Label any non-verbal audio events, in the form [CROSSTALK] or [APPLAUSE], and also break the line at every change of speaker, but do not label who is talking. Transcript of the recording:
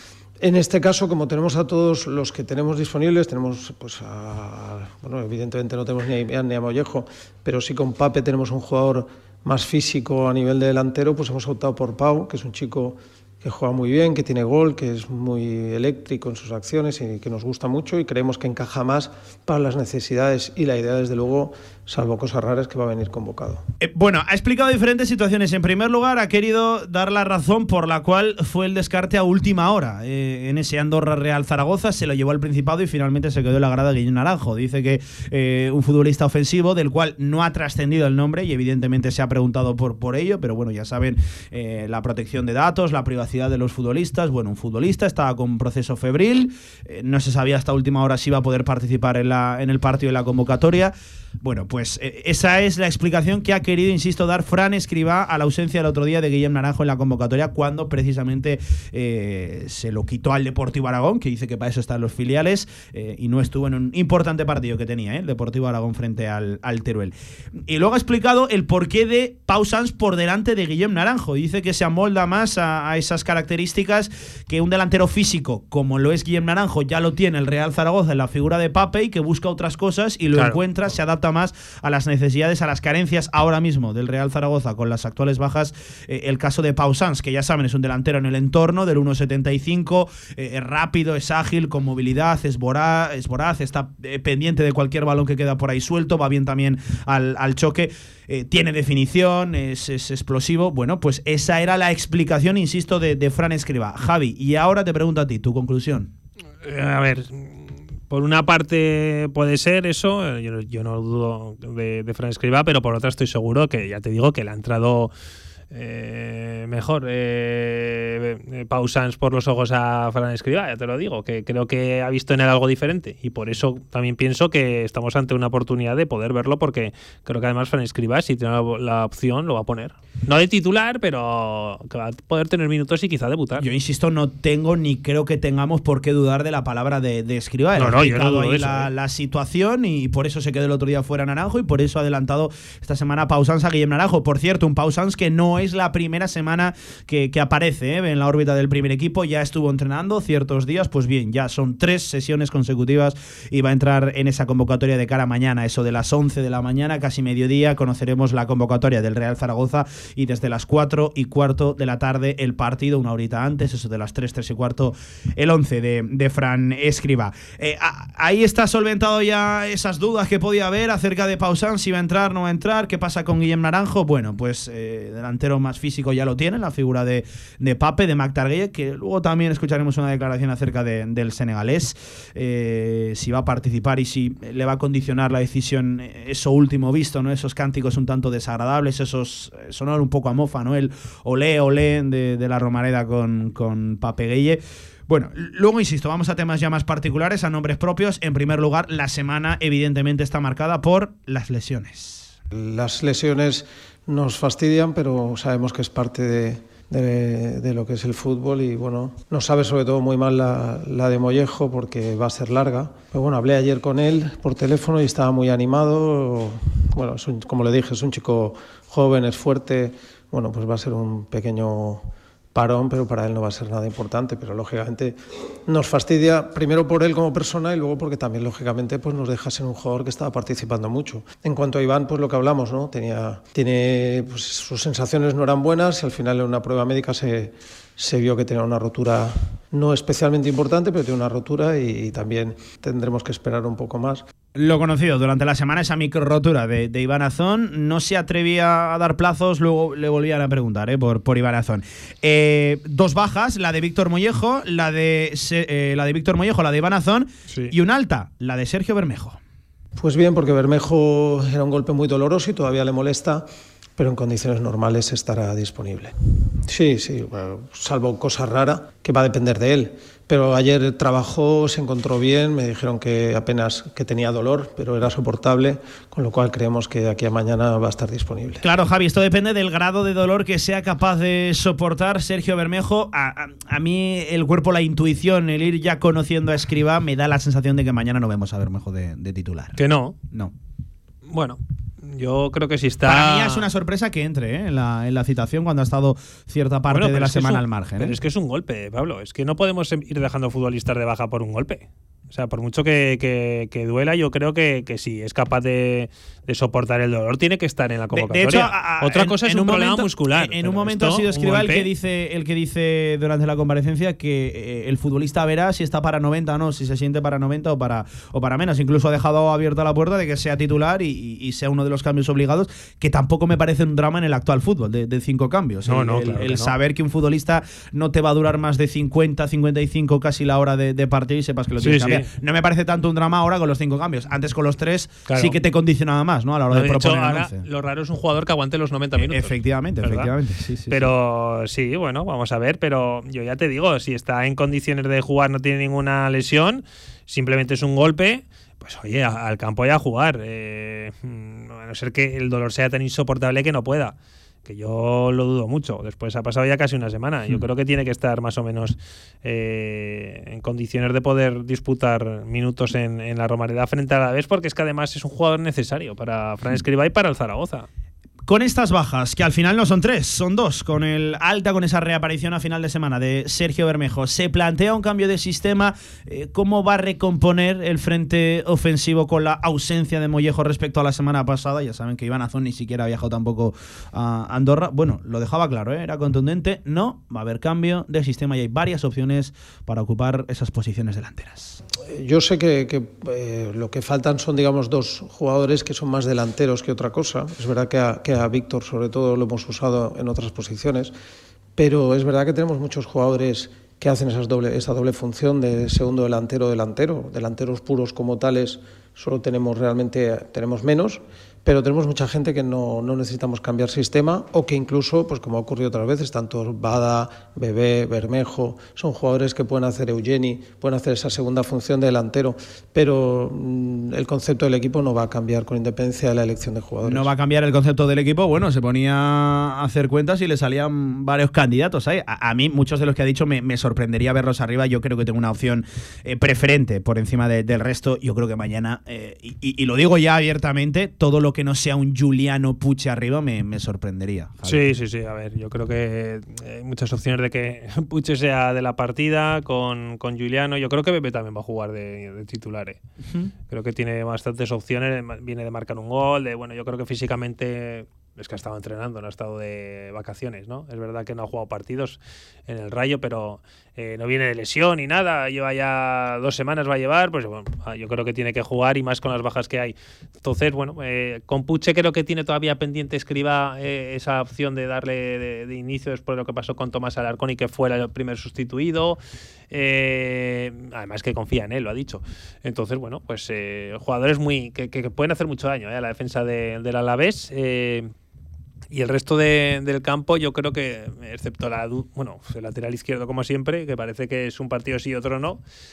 En este caso, como tenemos a todos los que tenemos disponibles, tenemos, pues, a, bueno, evidentemente no tenemos ni a, ni a Mollejo, pero sí con Pape tenemos un jugador más físico a nivel de delantero, pues hemos optado por Pau, que es un chico que juega muy bien, que tiene gol, que es muy eléctrico en sus acciones y que nos gusta mucho y creemos que encaja más para las necesidades y la idea, desde luego, salvo cosas raras, que va a venir convocado.
Eh, bueno, ha explicado diferentes situaciones. En primer lugar, ha querido dar la razón por la cual fue el descarte a última hora. Eh, en ese Andorra Real Zaragoza se lo llevó al Principado y finalmente se quedó en la grada Guillermo Naranjo. Dice que eh, un futbolista ofensivo del cual no ha trascendido el nombre y evidentemente se ha preguntado por, por ello, pero bueno, ya saben, la protección de datos, la privacidad de los futbolistas. Bueno, un futbolista estaba con un proceso febril, no se sabía hasta última hora si iba a poder participar en, la, en el partido de la convocatoria. Bueno, pues eh, esa es la explicación que ha querido, insisto, dar Fran Escribá a la ausencia el otro día de Guillermo Naranjo en la convocatoria cuando precisamente eh, se lo quitó al Deportivo Aragón, que dice que para eso están los filiales, eh, y no estuvo en un importante partido que tenía el Deportivo Aragón frente al, al, Teruel. Y luego ha explicado el porqué de Pausans por delante de Guillermo Naranjo. Dice que se amolda más a, esas características que un delantero físico, como lo es Guillermo Naranjo, ya lo tiene el Real Zaragoza en la figura de Pape y que busca otras cosas y lo encuentra, se adapta más a las necesidades, a las carencias ahora mismo del Real Zaragoza con las actuales bajas. Eh, el caso de Pausans, que ya saben, es un delantero en el entorno del 1.75, eh, es rápido, es ágil, con movilidad, es voraz, es voraz está eh, pendiente de cualquier balón que queda por ahí suelto, va bien también al, choque. tiene definición, es, explosivo. Bueno, pues esa era la explicación, insisto, de, de Fran Escriba. Javi, y ahora te pregunto a ti, tu conclusión.
A ver, por una parte puede ser eso, yo, no dudo de, Fran Escriba, pero por otra estoy seguro que ya te digo que le ha entrado eh, mejor eh, eh, Pausans por los ojos a Fran Escriba, ya te lo digo, que creo que ha visto en él algo diferente y por eso también pienso que estamos ante una oportunidad de poder verlo porque creo que además Fran Escriba si tiene la, opción lo va a poner. No de titular, pero que va a poder tener minutos y quizá debutar.
Yo insisto, no tengo ni creo que tengamos por qué dudar de la palabra de, de Escriba.
No, no, yo no ahí
la, la, situación y por eso se quedó el otro día fuera Naranjo y por eso ha adelantado esta semana Pausans a Guillermo Naranjo. Por cierto, un Pausans que no es la primera semana que, aparece ¿eh? en la órbita del primer equipo. Ya estuvo entrenando ciertos días, pues bien, ya son tres sesiones consecutivas y va a entrar en esa convocatoria de cara a mañana, eso de las 11 de la mañana, casi mediodía, conoceremos la convocatoria del Real Zaragoza y desde las 4 y cuarto de la tarde el partido, una horita antes, eso de las 3, 3 y cuarto, el 11 de, Fran Escriba. Eh, ahí está solventado ya esas dudas que podía haber acerca de Pausan, si va a entrar, no va a entrar, qué pasa con Guillem Naranjo. Bueno, pues eh, delantero más físico ya lo tiene, la figura de, de Pape, de Mac que luego también escucharemos una declaración acerca del senegalés, eh, si va a participar y si le va a condicionar la decisión eso último visto, ¿no? esos cánticos un tanto desagradables, esos eh, un poco a mofa, ¿no? el olé, olé de, la Romareda con, con Pape Gueye. Bueno, luego insisto, vamos a temas ya más particulares, a nombres propios. En primer lugar, la semana evidentemente está marcada por las lesiones.
Las lesiones nos fastidian, pero sabemos que es parte de, de, lo que es el fútbol y bueno, no sabe sobre todo muy mal la, la, de Mollejo porque va a ser larga. Pero bueno, hablé ayer con él por teléfono y estaba muy animado. Bueno, como le dije, es un chico joven, es fuerte. Bueno, pues va a ser un pequeño parón, pero para él no va a ser nada importante. Pero lógicamente nos fastidia primero por él como persona y luego porque también lógicamente pues nos deja ser un jugador que estaba participando mucho. En cuanto a Iván, pues lo que hablamos, ¿no? Tenía, tiene, pues sus sensaciones no eran buenas y al final en una prueba médica se, se vio que tenía una rotura no especialmente importante, pero tiene una rotura y, también tendremos que esperar un poco más.
Lo conocido durante la semana, esa micro rotura de, de Iván Azón, no se atrevía a dar plazos, luego le volvían a preguntar ¿eh? por, por Iván Azón. Eh, dos bajas, la de Víctor Mollejo, la de, eh, la de Víctor Mollejo, la de Iván Azón, y una alta, la de Sergio Bermejo.
Pues bien, porque Bermejo era un golpe muy doloroso y todavía le molesta pero en condiciones normales estará disponible. Sí, sí, salvo cosa rara que va a depender de él. Pero ayer trabajó, se encontró bien, me dijeron que apenas que tenía dolor, pero era soportable, con lo cual creemos que de aquí a mañana va a estar disponible.
Claro, Javi, esto depende del grado de dolor que sea capaz de soportar Sergio Bermejo. A, a mí el cuerpo, la intuición, el ir ya conociendo a Escriba, me da la sensación de que mañana no vemos a Bermejo de, de titular.
Que no.
No.
Bueno, yo creo que si está.
Para mí es una sorpresa que entre ¿eh? en, la, en, la, citación cuando ha estado cierta parte de la semana al margen.
Pero
¿eh?
es que es un golpe, Pablo. Es que no podemos ir dejando futbolistas de baja por un golpe. O sea, por mucho que, que, duela, yo creo que, que si es capaz de, de, soportar el dolor, tiene que estar en la convocatoria.
De, hecho, a,
Otra cosa es un, problema muscular.
En, un momento ha sido Escriba el que, dice, el que dice durante la comparecencia que eh, el futbolista verá si está para 90 o no, si se siente para 90 o para, o para menos. Incluso ha dejado abierta la puerta de que sea titular y, y, sea uno de los cambios obligados, que tampoco me parece un drama en el actual fútbol, de, cinco cambios.
No,
el,
no,
el,
claro
saber que un futbolista no te va a durar más de 50, 55 casi la hora de, partido y sepas que lo tienes
sí,
que cambiar.
Sí.
No me parece tanto un drama ahora con los cinco cambios. Antes con los tres claro. sí que te condicionaba más, ¿no? A la hora
no,
de,
de
proponer
hecho, ahora, Lo raro es un jugador que aguante los 90 minutos.
Efectivamente,
¿verdad?
efectivamente. Sí, sí,
pero sí. sí, bueno, vamos a ver. Pero yo ya te digo, si está en condiciones de jugar, no tiene ninguna lesión, simplemente es un golpe pues oye, al campo ya a jugar. Eh, a no ser que el dolor sea tan insoportable que no pueda que yo lo dudo mucho. Después ha pasado ya casi una semana. Yo creo que tiene que estar más o menos eh, en condiciones de poder disputar minutos en, en la Romareda frente a la vez, porque es que además es un jugador necesario para Fran Escribá y para el Zaragoza.
Con estas bajas, que al final no son tres, son dos, con el alta, con esa reaparición a final de semana de Sergio Bermejo, ¿se plantea un cambio de sistema? Eh, ¿Cómo va a recomponer el frente ofensivo con la ausencia de Mollejo respecto a la semana pasada? Ya saben que Iván Azón ni siquiera ha viajado tampoco a Andorra. Bueno, lo dejaba claro, ¿eh? era contundente. No, va a haber cambio de sistema y hay varias opciones para ocupar esas posiciones delanteras.
Yo sé que, eh, lo que faltan son, digamos, dos jugadores que son más delanteros que otra cosa. Es verdad que a Víctor, sobre todo, lo hemos usado en otras posiciones, pero es verdad que tenemos muchos jugadores que hacen esas doble, esa doble función de segundo delantero delantero. Delanteros puros como tales solo tenemos realmente tenemos menos pero tenemos mucha gente que no, no, necesitamos cambiar sistema o que incluso, pues como ha ocurrido otras veces, tanto Bada, Bebé, Bermejo, son jugadores que pueden hacer Eugeni, pueden hacer esa segunda función de delantero, pero mmm, el concepto del equipo no va a cambiar con independencia de la elección de jugadores.
No va a cambiar el concepto del equipo, bueno, se ponía a hacer cuentas y le salían varios candidatos ahí. A, a mí, muchos de los que ha dicho, me, me, sorprendería verlos arriba, yo creo que tengo una opción eh, preferente por encima de, del resto, yo creo que mañana, eh, y, y, lo digo ya abiertamente, todo lo que no sea un Juliano Puche arriba me, me sorprendería.
Sí, sí, sí. A ver, yo creo que hay muchas opciones de que [LAUGHS] Puche sea de la partida con, con Juliano. Yo creo que Pepe también va a jugar de, de titular. Eh. Uh -huh. Creo que tiene bastantes opciones. Viene de marcar un gol. De, bueno, yo creo que físicamente es que ha estado entrenando, no ha estado de vacaciones, ¿no? Es verdad que no ha jugado partidos en el Rayo, pero eh, no viene de lesión ni nada, lleva ya dos semanas va a llevar, pues bueno, yo creo que tiene que jugar y más con las bajas que hay. Entonces, bueno, eh, con Puche creo que tiene todavía pendiente escriba eh, esa opción de darle de, de, inicio después de lo que pasó con Tomás Alarcón y que fuera el primer sustituido. Eh, además que confía en él, lo ha dicho. Entonces, bueno, pues jugadores muy que, pueden hacer mucho daño a la defensa de, del Alavés. Y el resto de, del campo, yo creo que, excepto la bueno, el lateral izquierdo, como siempre, que parece que es un partido sí y otro no,